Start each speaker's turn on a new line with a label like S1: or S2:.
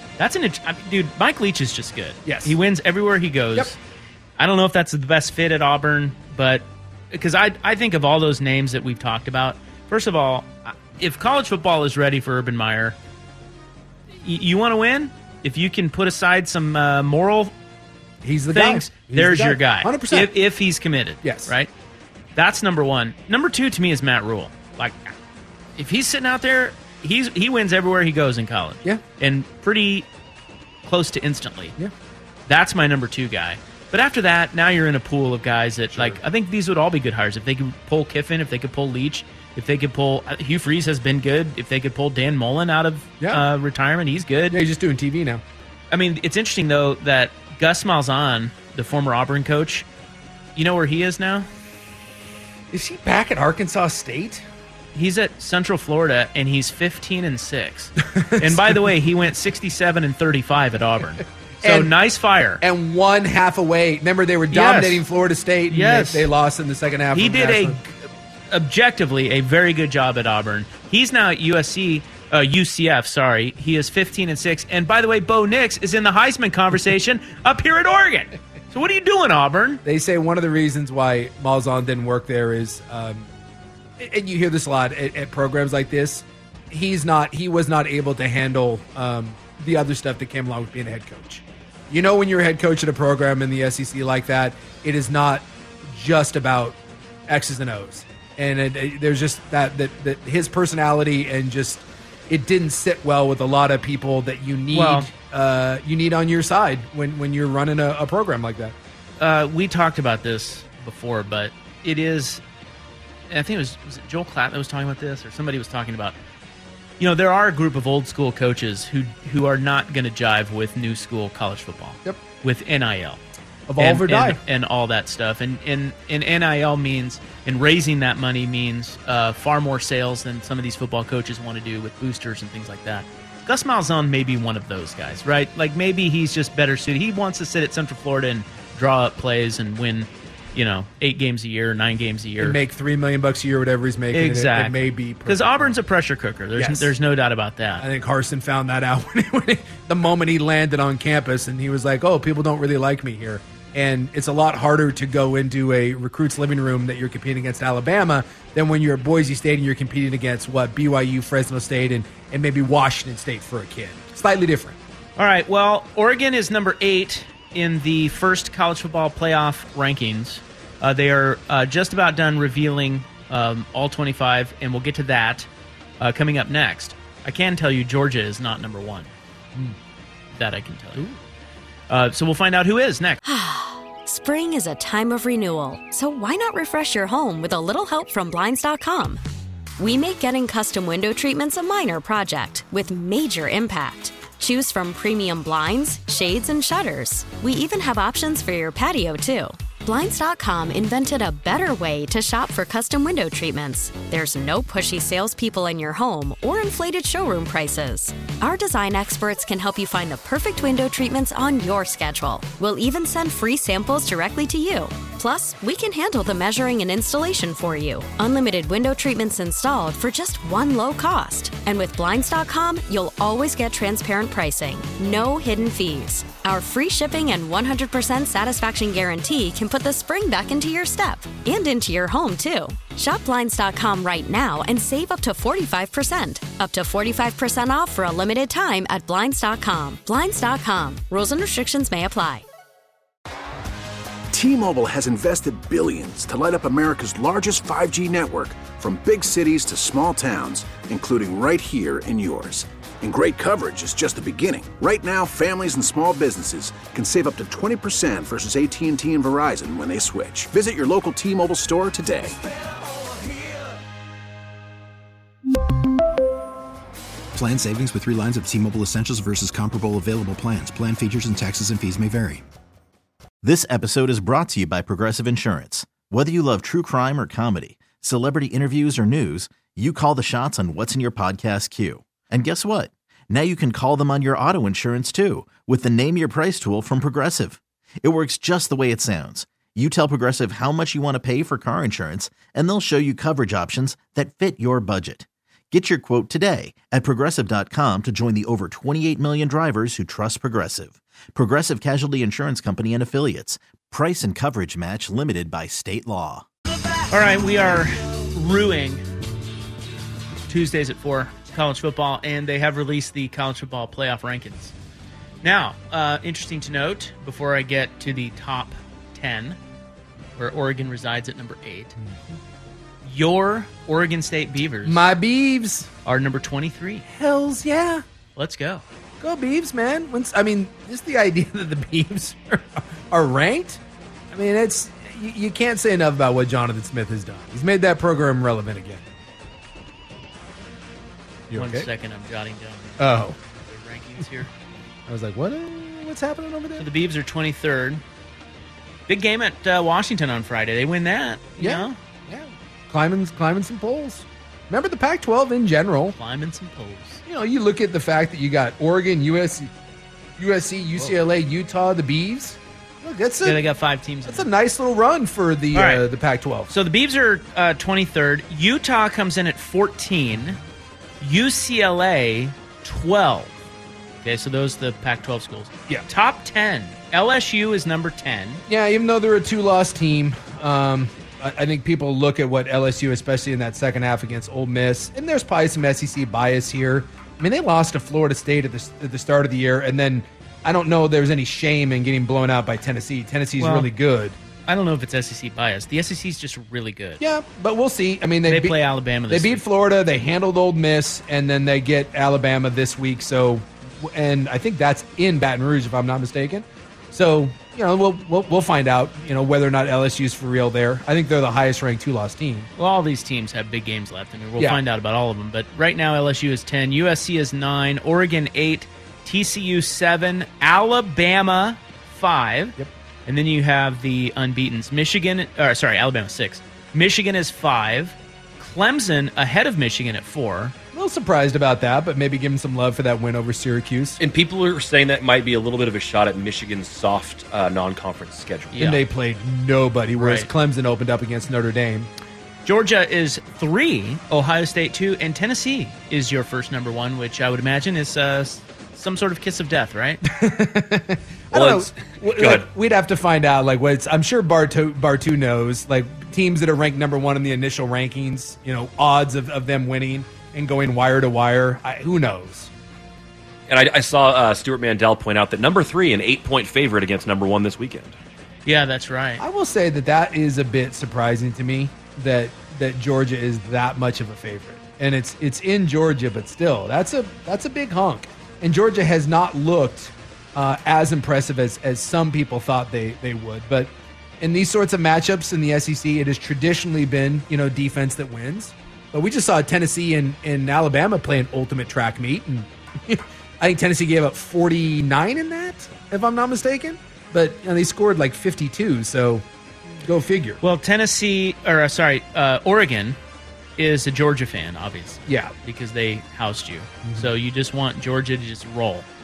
S1: that's an int- I mean, dude. Mike Leach is just good.
S2: Yes.
S1: he wins everywhere he goes.
S2: Yep.
S1: I don't know if that's the best fit at Auburn, but because I I think of all those names that we've talked about. First of all, I- if college football is ready for Urban Meyer, y- you want to win. If you can put aside some uh, moral
S2: He's the guy.
S1: things,
S2: He's
S1: there's
S2: the
S1: your guy.
S2: 100%.
S1: If, if he's committed.
S2: Yes.
S1: Right? That's number one. Number two to me is Matt Rule. Like, if he's sitting out there, he's he wins everywhere he goes in college.
S2: Yeah.
S1: And pretty close to instantly.
S2: Yeah.
S1: That's my number two guy. But after that, now you're in a pool of guys that, like, I think these would all be good hires. If they could pull Kiffin, if they could pull Leach, if they could pull uh, Hugh Freeze has been good. If they could pull Dan Mullen out of
S2: Yeah.
S1: uh, retirement, he's good.
S2: Yeah, he's just doing TV now.
S1: I mean, it's interesting though that Gus Malzahn, the former Auburn coach, you know where he is now?
S2: Is he back at Arkansas State?
S1: He's at Central Florida, and he's 15 and six. and by the way, he went 67 and 35 at Auburn. So
S2: And-
S1: nice fire.
S2: And one half away. Remember, they were
S1: Yes.
S2: dominating Florida State. And
S1: Yes.
S2: they, they lost in the second half.
S1: He
S2: of
S1: did a
S2: national-
S1: objectively a very good job at Auburn. He's now at USC, uh, UCF. Sorry, he is 15 and six. And by the way, Bo Nix is in the Heisman conversation up here at Oregon. So what are you doing, Auburn?
S2: They say one of the reasons why Malzahn didn't work there is, um, and you hear this a lot at, at programs like this. He's not. He was not able to handle um, the other stuff that came along with being a head coach. You know, when you're a head coach at a program in the SEC like that, it is not just about X's and O's. And it, it- there's just that, that that his personality and just it didn't sit well with a lot of people that you need
S1: Well-
S2: uh, you need on your side when when you're running a, a program like that.
S1: uh, we talked about this before, but it is. I think it was, was it Joel Klatt that was talking about this, or somebody was talking about. You know, there are a group of old school coaches who who are not going to jive with new school college football.
S2: Yep.
S1: With NIL.
S2: Evolve
S1: and,
S2: or die.
S1: and, and all that stuff, and and and NIL means and raising that money means uh, far more sales than some of these football coaches want to do with boosters and things like that. Gus Malzahn may be one of those guys, right? Like maybe he's just better suited. He wants to sit at Central Florida and draw up plays and win, you know, eight games a year, nine games a year,
S2: and make three million bucks a year, whatever he's making. and it-
S1: exactly.
S2: It, may be
S1: because Auburn's a pressure cooker. There's
S2: Yes.
S1: there's no doubt about that.
S2: I think Carson found that out when, he, when he, the moment he landed on campus, and he was like, "Oh, people don't really like me here." And it's a lot harder to go into a recruit's living room that you're competing against Alabama than when you're at Boise State and you're competing against what BYU, Fresno State, and and maybe Washington State for a kid. Slightly different.
S1: All right. Well, Oregon is number eight in the first college football playoff rankings. Uh, they are uh, just about done revealing um, all 25, and we'll get to that uh, coming up next. I can tell you Georgia is not number one. Hmm. That I can tell you. Uh, so we'll find out who is next.
S3: Spring is a time of renewal, so why not refresh your home with a little help from Blinds.com? We make getting custom window treatments a minor project with major impact. Choose from premium blinds, shades, and shutters. We even have options for your patio, too. Blinds.com invented a better way to shop for custom window treatments. There's no pushy salespeople in your home or inflated showroom prices. Our design experts can help you find the perfect window treatments on your schedule. We'll even send free samples directly to you. Plus, we can handle the measuring and installation for you. Unlimited window treatments installed for just one low cost. And with Blinds.com, you'll always get transparent pricing, no hidden fees. Our free shipping and 100% satisfaction guarantee can put the spring back into your step and into your home, too. Shop Blinds.com right now and save up to 45%. Up to 45% off for a limited time at Blinds.com. Blinds.com. Rules and restrictions may apply.
S4: T-Mobile has invested billions to light up America's largest 5G network from big cities to small towns, including right here in yours. And great coverage is just the beginning. Right now, families and small businesses can save up to 20% versus AT&T and Verizon when they switch. Visit your local T-Mobile store today.
S5: Plan savings with three lines of T Mobile Essentials versus comparable available plans. Plan features and taxes and fees may vary.
S6: This episode is brought to you by Progressive Insurance. Whether you love true crime or comedy, celebrity interviews or news, you call the shots on what's in your podcast queue. And guess what? Now you can call them on your auto insurance too with the Name Your Price tool from Progressive. It works just the way it sounds. You tell Progressive how much you want to pay for car insurance, and they'll show you coverage options that fit your budget. Get your quote today at progressive.com to join the over 28 million drivers who trust Progressive. Progressive Casualty Insurance Company and Affiliates. Price and coverage match limited by state law.
S1: All right, we are ruining Tuesdays at 4 college football, and they have released the college football playoff rankings. Now, uh, interesting to note before I get to the top 10, where Oregon resides at number 8, your Oregon State Beavers.
S2: My Beavs.
S1: Are number 23.
S2: Hells yeah.
S1: Let's go.
S2: Go Beavs, man. Once, I mean, just the idea that the Beavs are, are ranked. I mean, it's you, you can't say enough about what Jonathan Smith has done. He's made that program relevant again.
S1: One
S2: You okay?
S1: second, I'm jotting down.
S2: Oh.
S1: the rankings here.
S2: I was like, what? uh, What's happening over there?
S1: So the Beavs are 23rd. Big game at uh, Washington on Friday. They win that. You
S2: Yeah.
S1: Know?
S2: climbing climbing some poles. Remember the Pac-12 in general.
S1: Climbing some poles.
S2: You know, you look at the fact that you got Oregon, USC, USC, UCLA, Utah, the Bees. Look, that's a
S1: Yeah, they got five teams. in
S2: that's a nice little run for the
S1: All right.
S2: uh, the Pac-12.
S1: So the Beavs are uh, 23rd. Utah comes in at 14. UCLA 12. Okay, so those are the Pac-12 schools.
S2: Yeah.
S1: Top 10. LSU is number 10.
S2: Yeah, even though they're a two-loss team, um, I, I think people look at what LSU, especially in that second half against Ole Miss, and there's probably some SEC bias here. I mean, they lost to Florida State at the, s- at the start of the year, and then I don't know there's any shame in getting blown out by Tennessee. Tennessee's
S1: Well-
S2: really good.
S1: I don't know if it's SEC bias. The SEC is just really good.
S2: Yeah, but we'll see. I mean, they,
S1: They
S2: beat-
S1: play Alabama
S2: They
S1: this
S2: beat
S1: week.
S2: Florida. They handled Old Miss, and then they get Alabama this week. So, and I think that's in Baton Rouge, if I'm not mistaken. So, you know, we'll we'll, we'll find out. You know, whether or not LSU's for real there. I think they're the highest ranked two loss team.
S1: Well, all these teams have big games left. I mean, we'll
S2: Yeah.
S1: find out about all of them. But right now, LSU is 10, USC is 9, Oregon 8, TCU 7, Alabama 5. Yep. And then you have the unbeatens. Michigan, or sorry, Alabama 6. Michigan is 5. Clemson ahead of Michigan at 4.
S2: A little surprised about that, but maybe give them some love for that win over Syracuse.
S7: And people are saying that might be a little bit of a shot at Michigan's soft uh, non-conference schedule.
S2: And they played nobody, whereas
S1: Right.
S2: Clemson opened up against Notre Dame.
S1: Georgia is 3, Ohio State 2, and Tennessee is your first number 1, which I would imagine is uh, s- some sort of kiss of death, right?
S2: I don't
S1: Well,
S2: know.
S1: it's-
S2: W-
S1: go ahead.
S2: Like, we'd have to find out. Like, what's I'm sure Bartu Bartu knows. Like teams that are ranked number one in the initial rankings. You know, odds of, of them winning and going wire to wire. I, who knows?
S7: And I, I saw uh, Stuart Mandel point out that number three, an eight-point favorite against number one this weekend.
S1: yeah, that's right.
S2: I will say that that is a bit surprising to me that that Georgia is that much of a favorite, and it's it's in Georgia, but still, that's a that's a big hunk. And Georgia has not looked uh, as impressive as as some people thought they they would, but. In these sorts of matchups in the SEC, it has traditionally been you know defense that wins, but we just saw Tennessee and, and Alabama play an ultimate track meet, and I think Tennessee gave up 49 in that, if I'm not mistaken. But you know, they scored like 52, so go figure.
S1: Well, Tennessee, or uh, sorry, uh, Oregon is a Georgia fan, obviously.
S2: Yeah. Mm-hmm.
S1: Because they housed you. So you just want Georgia to just roll